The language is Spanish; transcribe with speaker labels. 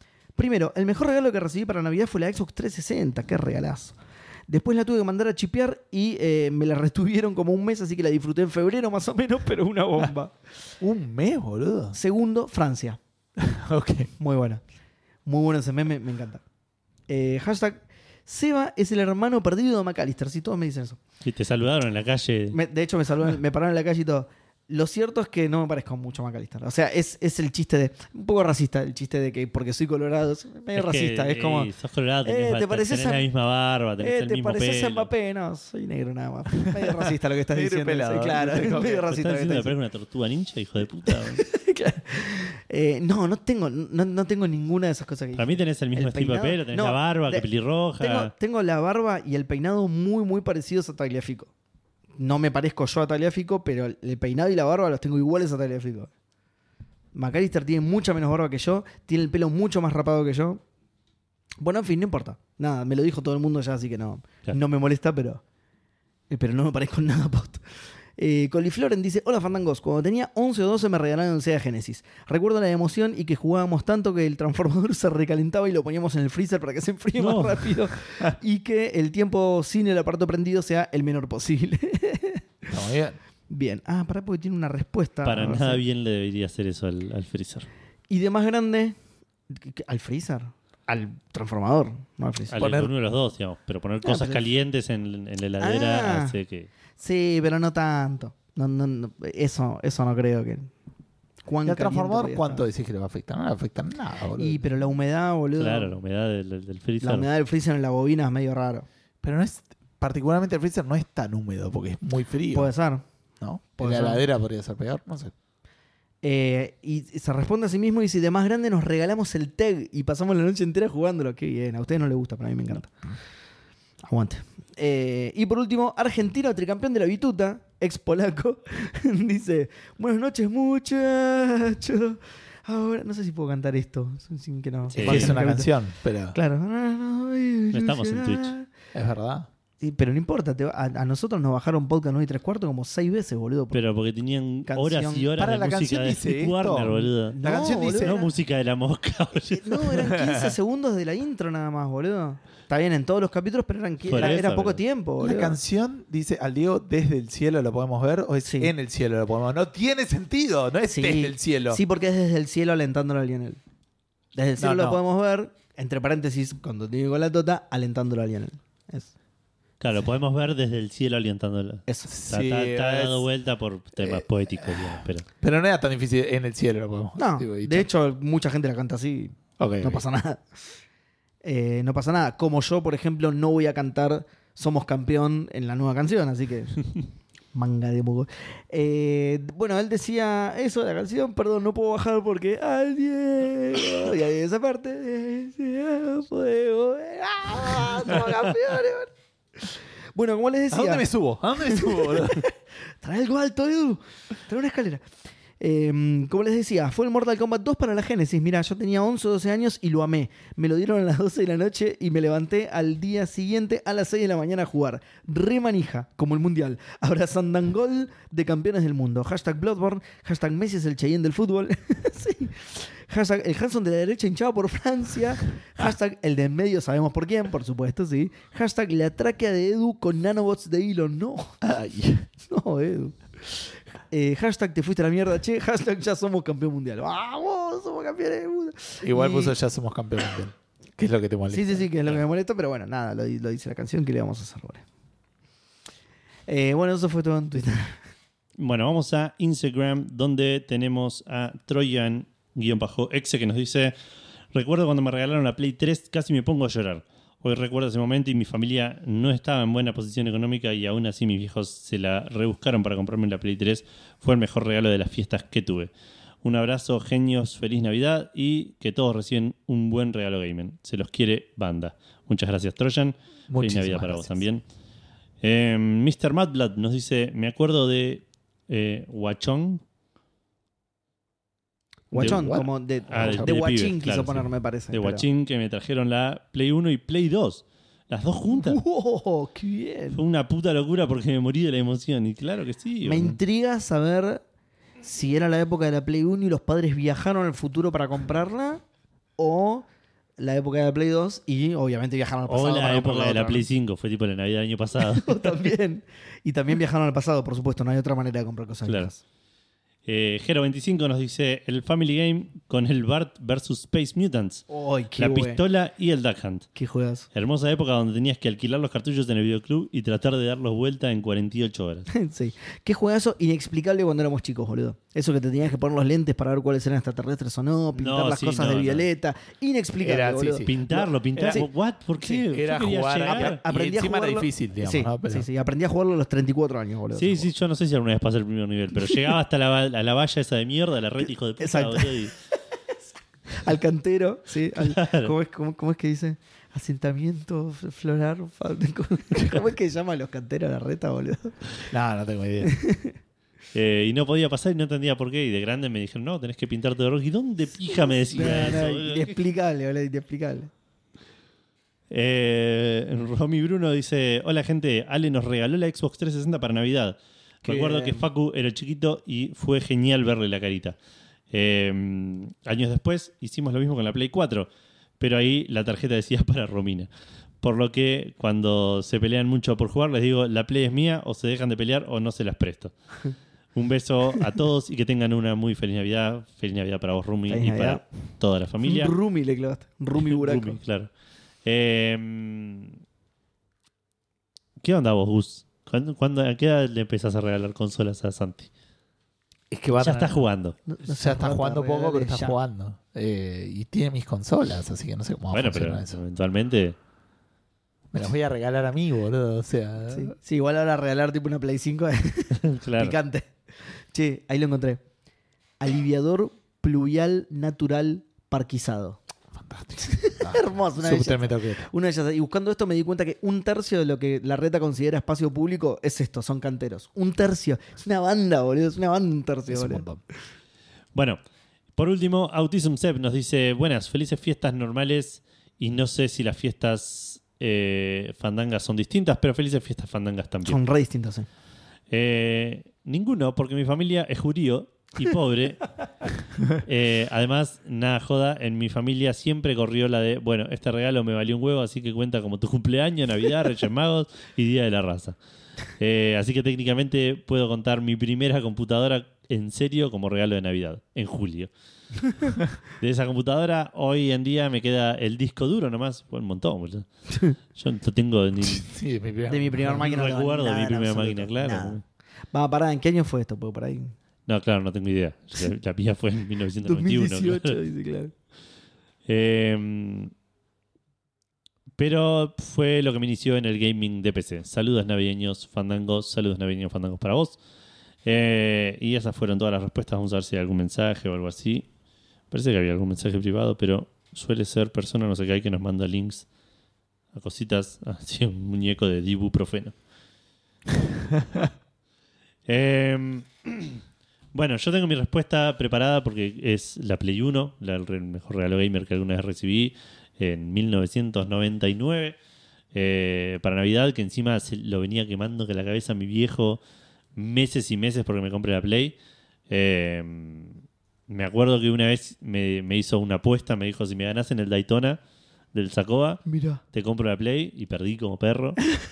Speaker 1: Primero, el mejor regalo que recibí para Navidad fue la Xbox 360. Qué regalazo. Después la tuve que mandar a chipear y eh, me la retuvieron como un mes, así que la disfruté en febrero más o menos, pero una bomba.
Speaker 2: Ah.
Speaker 3: Un mes, boludo.
Speaker 1: Segundo, Francia.
Speaker 3: Ok.
Speaker 1: Muy buena. Muy bueno ese meme, me encanta. Eh, hashtag Seba es el hermano perdido de McAllister. Si todos me dicen eso.
Speaker 2: Y te saludaron en la calle.
Speaker 1: Me- de hecho, me, saludaron- me pararon en la calle y todo. Lo cierto es que no me parezco mucho a McAllister. O sea, es, es el chiste de. Un poco racista, el chiste de que porque soy colorado. Es medio
Speaker 2: que,
Speaker 1: racista. es como.
Speaker 2: eh, sos colorado, tenés,
Speaker 1: eh,
Speaker 2: ba-
Speaker 1: te pareces
Speaker 2: tenés
Speaker 1: a-
Speaker 2: la misma barba, tenés
Speaker 1: Eh,
Speaker 2: el
Speaker 1: ¿Te
Speaker 2: mismo
Speaker 1: pareces
Speaker 2: pelo.
Speaker 1: a Mbappé? No, soy negro nada más. Medio racista lo que estás
Speaker 3: Negro y
Speaker 1: diciendo.
Speaker 3: pelado.
Speaker 1: Sí, claro,
Speaker 3: Te
Speaker 1: es medio
Speaker 3: copias.
Speaker 1: racista.
Speaker 2: ¿Estás
Speaker 1: lo que
Speaker 2: diciendo que
Speaker 1: estás
Speaker 2: parece una tortuga ninja, hijo de puta?
Speaker 1: Claro. Eh, no, no tengo, no, no tengo ninguna de esas cosas que
Speaker 2: Para mí tenés el mismo
Speaker 1: El
Speaker 2: estilo de
Speaker 1: peinado-
Speaker 2: pelo, tenés
Speaker 1: no,
Speaker 2: la barba,
Speaker 1: de-
Speaker 2: que pelirroja.
Speaker 1: Tengo, tengo la barba y el peinado muy, muy parecidos a Tagliafico. No me parezco yo a Tagliafico, pero el peinado y la barba los tengo iguales a Tagliafico. McAllister tiene mucha menos barba que yo, tiene el pelo mucho más rapado que yo. Bueno, en fin, no importa. Nada, me lo dijo todo el mundo ya, así que no,
Speaker 2: Claro.
Speaker 1: no me molesta, pero, eh, pero no me parezco en nada posta. Eh, Colifloren dice, hola Fandangos, cuando tenía 11 o 12 me regalaron un Sega Genesis. Recuerdo la emoción y que jugábamos tanto que el transformador se recalentaba y lo poníamos en el freezer para que se enfríe
Speaker 2: No.
Speaker 1: más rápido y que el tiempo sin el aparato prendido sea el menor posible.
Speaker 3: Está muy bien.
Speaker 1: bien, ah, pará porque tiene una respuesta.
Speaker 2: Para
Speaker 1: No sé.
Speaker 2: nada bien le debería hacer eso al, al freezer.
Speaker 1: Y de más grande, al freezer, al transformador, no al freezer.
Speaker 2: Al
Speaker 3: Poner-
Speaker 2: uno de los dos, digamos. Pero poner
Speaker 1: Claro,
Speaker 2: cosas
Speaker 1: Ah, pero-
Speaker 2: calientes en, en la heladera
Speaker 1: Ah.
Speaker 2: hace que.
Speaker 1: Sí, pero no tanto. No, no, no, eso, eso no creo que. ¿Cuán
Speaker 3: ¿Y
Speaker 1: caliente
Speaker 3: al transformador
Speaker 1: podía
Speaker 3: cuánto
Speaker 1: estar?
Speaker 3: decís que le va a afectar? No le afecta nada, boludo.
Speaker 1: Y pero la humedad, boludo.
Speaker 2: Claro, la humedad del, del- del freezer.
Speaker 1: La humedad del freezer en la bobina es medio raro.
Speaker 3: Pero no es. Particularmente el freezer no es tan húmedo porque es muy frío.
Speaker 1: Puede ser.
Speaker 3: ¿no?
Speaker 1: puede
Speaker 3: la
Speaker 1: ser.
Speaker 3: heladera podría ser peor. No sé.
Speaker 1: Eh, y se responde a sí mismo y dice, de más grande nos regalamos el TEG y pasamos la noche entera jugándolo. Qué bien, a ustedes no les gusta, pero a mí me encanta. Aguante. Eh, y por último, argentino tricampeón de la bituta, ex polaco, dice, buenas noches muchachos. Ahora, no sé si puedo cantar esto, sin- sin que no.
Speaker 2: Sí.
Speaker 1: Pase
Speaker 3: Porque es
Speaker 1: la
Speaker 3: una
Speaker 1: cabeza.
Speaker 3: canción, pero.
Speaker 1: Claro. No
Speaker 2: estamos en Twitch.
Speaker 3: Es verdad.
Speaker 1: pero no importa, te va- a, a nosotros nos bajaron podcast 9 y 3 cuartos como 6 veces, boludo.
Speaker 2: Pero porque tenían
Speaker 1: Canción.
Speaker 2: horas y horas
Speaker 3: Para,
Speaker 2: de
Speaker 3: la
Speaker 2: música
Speaker 3: canción
Speaker 2: de
Speaker 3: dice
Speaker 2: Steve
Speaker 3: esto.
Speaker 2: Warner, boludo.
Speaker 3: La canción
Speaker 1: boludo,
Speaker 3: dice-
Speaker 2: No
Speaker 1: era-
Speaker 2: música de la mosca, boludo.
Speaker 1: No, eran 15 segundos de la intro nada más, boludo. Está bien en todos los capítulos, pero eran, qui-
Speaker 2: Por
Speaker 1: era,
Speaker 2: eso,
Speaker 1: era poco
Speaker 2: boludo.
Speaker 1: tiempo,
Speaker 3: La
Speaker 1: boludo.
Speaker 3: canción dice al Diego desde el cielo lo podemos ver o es
Speaker 1: Sí.
Speaker 3: en el cielo lo podemos ver. No tiene sentido, no es
Speaker 1: Sí.
Speaker 3: desde el cielo.
Speaker 1: Sí, porque es desde el cielo alentándolo a Lionel. Desde el cielo
Speaker 3: No,
Speaker 1: lo
Speaker 3: no.
Speaker 1: podemos ver, entre paréntesis, cuando tiene con la tota, alentándolo a Lionel. Es-
Speaker 2: Claro, podemos ver desde el cielo alientándola.
Speaker 1: eso.
Speaker 2: Está,
Speaker 3: Sí,
Speaker 2: está- está
Speaker 3: es- eh,
Speaker 2: dado vuelta por temas poéticos, digamos, pero.
Speaker 3: Pero no era tan difícil en el cielo lo podemos
Speaker 1: No,
Speaker 3: Digo, y
Speaker 1: de hecho, mucha gente la canta así.
Speaker 3: chao. Ok,
Speaker 1: No
Speaker 3: ok.
Speaker 1: pasa nada. Eh, no pasa nada. Como yo, por ejemplo, no voy a cantar Somos campeón en la nueva canción, así que. Manga de poco. bueno, él decía eso de la canción, perdón, no puedo bajar porque. ¡Ay, Diego! Y ahí esa parte. eh, eh, podemos, eh, ¡ah, somos campeones! Bueno, como les
Speaker 3: ¿A
Speaker 1: decía.
Speaker 3: dónde me subo? ¿A dónde me subo? boludo?
Speaker 1: Trae algo alto, Edu. Trae una escalera. Eh, como les decía, fue el Mortal Kombat 2 para la Genesis. Mira, yo tenía 11 o 12 años y lo amé. Me lo dieron a las 12 de la noche y me levanté al día siguiente a las 6 de la mañana a jugar. Re manija, como el mundial. Ahora Sandangol de campeones del mundo. Hashtag Bloodborne. Hashtag Messi es el Cheyenne del fútbol. sí. Hashtag el Hanson de la derecha hinchado por Francia. Hashtag el de en medio sabemos por quién, por supuesto, sí. Hashtag la tráquea de Edu con nanobots de Elon. No. No, Edu. Eh, hashtag te fuiste a la mierda, che. Hashtag ya somos campeón mundial. ¡Vamos! Somos campeones del mundo.
Speaker 3: Igual
Speaker 1: Y-
Speaker 3: puso ya somos campeón mundial. ¿Qué es lo que te molesta?
Speaker 1: Sí, sí, sí, que es lo que me molesta, pero bueno, nada, lo, di- lo dice la canción que le vamos a hacer ahora. Eh, bueno, eso fue todo en Twitter.
Speaker 2: Bueno, vamos a Instagram, donde tenemos a Troyan-exe que nos dice: Recuerdo cuando me regalaron la Play 3, casi me pongo a llorar. Hoy recuerdo ese momento y mi familia no estaba en buena posición económica y aún así mis viejos se la rebuscaron para comprarme la Play 3. Fue el mejor regalo de las fiestas que tuve. Un abrazo, genios, feliz Navidad y que todos reciben un buen regalo gaming. Se los quiere banda. Muchas gracias, Troyan. feliz
Speaker 3: Muchísimas
Speaker 2: Navidad para
Speaker 3: gracias.
Speaker 2: vos también. Eh, Mr. Madblad nos dice: Me acuerdo de eh, Huachón.
Speaker 1: Guachón,
Speaker 3: what?
Speaker 1: como de,
Speaker 2: Ah,
Speaker 1: de,
Speaker 2: de
Speaker 1: guachín
Speaker 2: pibes,
Speaker 1: quiso
Speaker 2: claro, sí.
Speaker 1: poner, me parece.
Speaker 2: de
Speaker 1: pero-
Speaker 2: Guachín que me trajeron la Play 1 y Play 2. Las dos juntas.
Speaker 1: Uh, ¡Wow! ¡Oh, ¡Qué bien!
Speaker 2: Fue una puta locura porque me morí de la emoción. Y claro que sí.
Speaker 1: Me
Speaker 2: boludo.
Speaker 1: intriga saber si era la época de la Play 1 y los padres viajaron al futuro para comprarla o la época de la Play 2 y obviamente viajaron al pasado.
Speaker 2: O
Speaker 1: para
Speaker 2: la
Speaker 1: comprar
Speaker 2: época de la
Speaker 1: otra.
Speaker 2: Play 5, fue tipo la Navidad del año pasado.
Speaker 1: también. Y también viajaron al pasado, por supuesto. No hay otra manera de comprar cosas.
Speaker 2: Claro.
Speaker 1: viejas.
Speaker 2: Eh, Gero25 nos dice el Family Game con el Bart versus Space Mutants,
Speaker 1: Ay, qué
Speaker 2: la
Speaker 1: buen-
Speaker 2: pistola y el Duck Hunt.
Speaker 1: Qué juegas.
Speaker 2: Hermosa época donde tenías que alquilar los cartuchos en el videoclub y tratar de darlos vuelta en 48 horas.
Speaker 1: sí. Qué juegazo inexplicable cuando éramos chicos, boludo. Eso que te tenías que poner los lentes para ver cuáles eran extraterrestres o no, pintar
Speaker 2: No,
Speaker 1: las
Speaker 2: sí,
Speaker 1: cosas
Speaker 2: no,
Speaker 1: de
Speaker 2: no.
Speaker 1: violeta. Inexplicable,
Speaker 3: Era, sí,
Speaker 1: boludo.
Speaker 3: sí.
Speaker 2: Pintarlo, pintarlo.
Speaker 1: sí.
Speaker 2: ¿What? ¿Por qué?
Speaker 3: Sí,
Speaker 2: Yo
Speaker 3: era
Speaker 2: quería
Speaker 3: jugar a-
Speaker 2: llegar.
Speaker 3: a- Y encima era difícil, digamos,
Speaker 1: Sí,
Speaker 3: ¿no? Pero-
Speaker 1: sí, sí. Aprendí a jugarlo a los 34 años, boludo.
Speaker 2: Sí, sí, yo no sé si alguna vez pasé el primer nivel, pero llegaba hasta la, va- a la valla esa de mierda, la red hijo de puta,
Speaker 1: Exacto.
Speaker 2: boludo, y-
Speaker 1: Al cantero, sí. al-
Speaker 2: Claro.
Speaker 1: ¿cómo, es, cómo- cómo es que dice? Asentamiento, florar. fa- ¿Cómo es que llama a los canteros a la reta, boludo?
Speaker 3: No, no tengo idea.
Speaker 2: Eh, y no podía pasar y no entendía por qué. Y de grande me dijeron, no, tenés que pintarte de rojo. ¿Y dónde pija me decía
Speaker 1: No, no,
Speaker 2: eso? boludo?
Speaker 1: inexplicable, boludo, inexplicable.
Speaker 2: Eh, Romy Bruno dice: Hola gente, Ale nos regaló la Xbox 360 para Navidad.
Speaker 1: Qué
Speaker 2: Recuerdo que
Speaker 1: bien.
Speaker 2: Facu era chiquito y fue genial verle la carita. Eh, años después hicimos lo mismo con la Play 4, pero ahí la tarjeta decía para Romina. Por lo que cuando se pelean mucho por jugar, les digo: La Play es mía, o se dejan de pelear o no se las presto. Un beso a todos y que tengan una muy feliz Navidad. Feliz Navidad para vos, Rumi,
Speaker 1: Feliz
Speaker 2: y para
Speaker 1: Navidad.
Speaker 2: toda la familia.
Speaker 1: Rumi le clavaste. Rumi buraco.
Speaker 2: Rumi, claro. Eh, ¿Qué onda vos, Gus? ¿Cuándo, cuándo- a qué edad le empezás a regalar consolas a Santi?
Speaker 3: Es que
Speaker 2: ya está jugando.
Speaker 1: No- no
Speaker 3: Ya
Speaker 1: sé
Speaker 3: está
Speaker 1: cuánto
Speaker 3: jugando poco, pero
Speaker 1: regalarle
Speaker 3: está
Speaker 1: ya.
Speaker 3: jugando. Eh, y tiene mis consolas, así que no sé cómo va
Speaker 2: bueno,
Speaker 3: a
Speaker 2: pero
Speaker 3: funcionar eso.
Speaker 2: eventualmente.
Speaker 3: Me las voy a regalar a mí, boludo. O sea,
Speaker 1: Sí. Sí, igual ahora regalar tipo una Play 5 es
Speaker 2: claro.
Speaker 1: picante. Che, ahí lo encontré. Aliviador pluvial natural parquizado.
Speaker 3: fantástico.
Speaker 1: Hermoso, una belleza.
Speaker 3: Subtermíneo que-
Speaker 1: Una de ellas. Y buscando esto me di cuenta que un tercio de lo que la reta considera espacio público es esto, son canteros. Un tercio. Es una banda, boludo. Es una banda un tercio,
Speaker 3: Es un
Speaker 1: boludo.
Speaker 3: montón.
Speaker 2: Bueno, por último, Autism Seb nos dice: Buenas, felices fiestas normales. Y no sé si las fiestas eh, fandangas son distintas, pero felices fiestas fandangas también.
Speaker 1: Son re distintos, eh.
Speaker 2: Eh, ninguno, porque mi familia es judío y pobre. Eh, además, nada joda, en mi familia siempre corrió la de, bueno, este regalo me valió un huevo, así que cuenta como tu cumpleaños, Navidad, Reyes Magos y Día de la Raza. Eh, así que técnicamente puedo contar mi primera computadora en serio como regalo de Navidad, en julio. De esa computadora, hoy en día me queda el disco duro nomás, fue un montón, boludo. Yo no tengo ni...
Speaker 3: Sí, de mi primer-
Speaker 1: De mi primer
Speaker 2: No
Speaker 1: máquina. no tengo
Speaker 2: recuerdo
Speaker 1: nada
Speaker 2: mi
Speaker 1: en
Speaker 2: primera
Speaker 1: absoluto,
Speaker 2: máquina, claro.
Speaker 1: nada. Va, pará, ¿en qué año fue esto? Porque por ahí.
Speaker 2: No, claro, no tengo idea. La, la mía fue en 1991.
Speaker 1: 2018,
Speaker 2: claro.
Speaker 1: dice, claro.
Speaker 2: Eh, pero fue lo que me inició en el gaming de PC. Saludos navideños, fandangos. Saludos navideños, fandangos para vos. Eh, y esas fueron todas las respuestas. Vamos a ver si hay algún mensaje o algo así. Parece que había algún mensaje privado, pero suele ser persona, no sé qué hay, que nos manda links a cositas. Así, un muñeco de dibuprofeno. eh, bueno, yo tengo mi respuesta preparada porque es la Play 1, la- el re- mejor regalo gamer que alguna vez recibí en 1999 eh, para Navidad, que encima se lo venía quemando que la cabeza a mi viejo meses y meses porque me compré la Play. Eh, me acuerdo que una vez me, me hizo una apuesta, me dijo, si me ganas en el Daytona del Sacoa,
Speaker 1: Mirá.
Speaker 2: te compro la Play y perdí como perro.